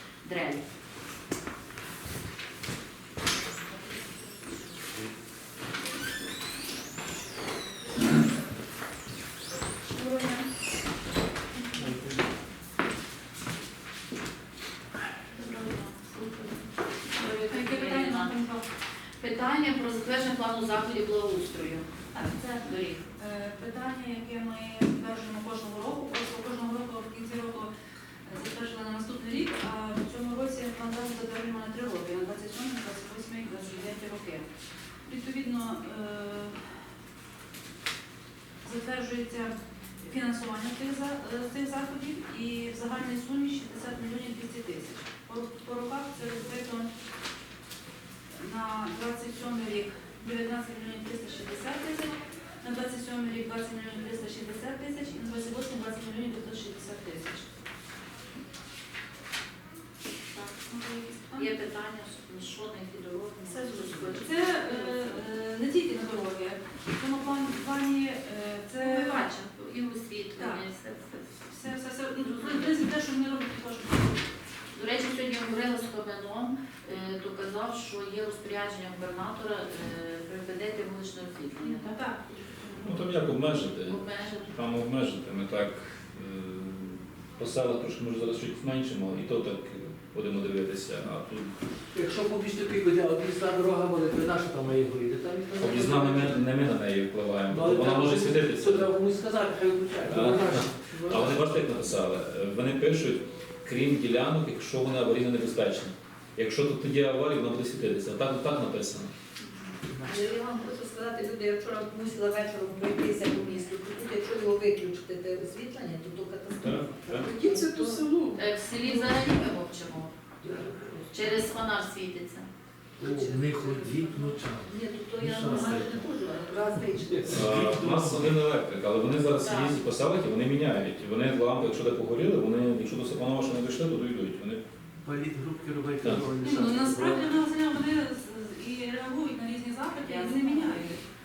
Дрель. Яке питання нам там? Питання про затвердження плану заходів благоустрою. Так, це е, питання, яке ми затверджуємо кожного року. Просто кожного року в кінці року затверджували на наступний рік, а в цьому році план заходу затверджуємо на три роки, на 27, 28, 29 роки. Відповідно, е, затверджується фінансування е, цих заходів і в загальній сумі 60 мільйонів 200 тисяч. По роках це відкрито на 27 рік 19 мільйонів 360 тисяч, на 27 рік 20 мільйонів 360 тисяч і на 28 20 мільйонів 560 тисяч. Питання? Є питання, що- на які дороги? Це дуже швидко. Це е, е, не тільки на дороги. Плані, плані е, Це це ми бачимо, і освітлення, і все це. все, все, все. Ну, в принципі, те, що вони роблять, також. До речі, сьогодні говорила з Хабаном, е, то казав, що є розпорядження губернатора е, припинити вуличне освітлення. Так? Так. Ну там як обмежити? Обмежити. Там обмежити. Ми так е, по селах трошки може зараз щось зменшимо, і то так будемо дивитися. А тут Якщо побічно піде об'їзна дорога буде, то наша там має вийде. Там ніхто не об'їзна не ми, не ми на неї впливаємо. Ну, але Вона треба може світитися. Це треба комусь сказати, хай виключає. А. Вона наша. А вони бачите, як написали? Е, Вони пишуть, крім ділянок, якщо вони аварійно небезпечні. Якщо тут тоді аварія, вона буде світитися. Так, так написано. Але я вам хочу сказати, люди, я вчора мусила вечором пройтися по місту, то тут, якщо його виключити, те освітлення, то то катастрофа. Так, так. Тоді це то село. Е, В селі взагалі ми мовчимо. Через фонар світиться. Не ходіть ночами. Ні, то, то я Ну, що не можу, раз річ. А, У нас один електрик, але вони зараз Так. їздять по селах і вони міняють. Вони лампи, якщо де погоріли, вони, якщо до Сапанова ще не дійшли, то дійдуть. Вони Політ групки робити. Так. ну, насправді вони вони з- і реагують на різні запити, і вони міняють.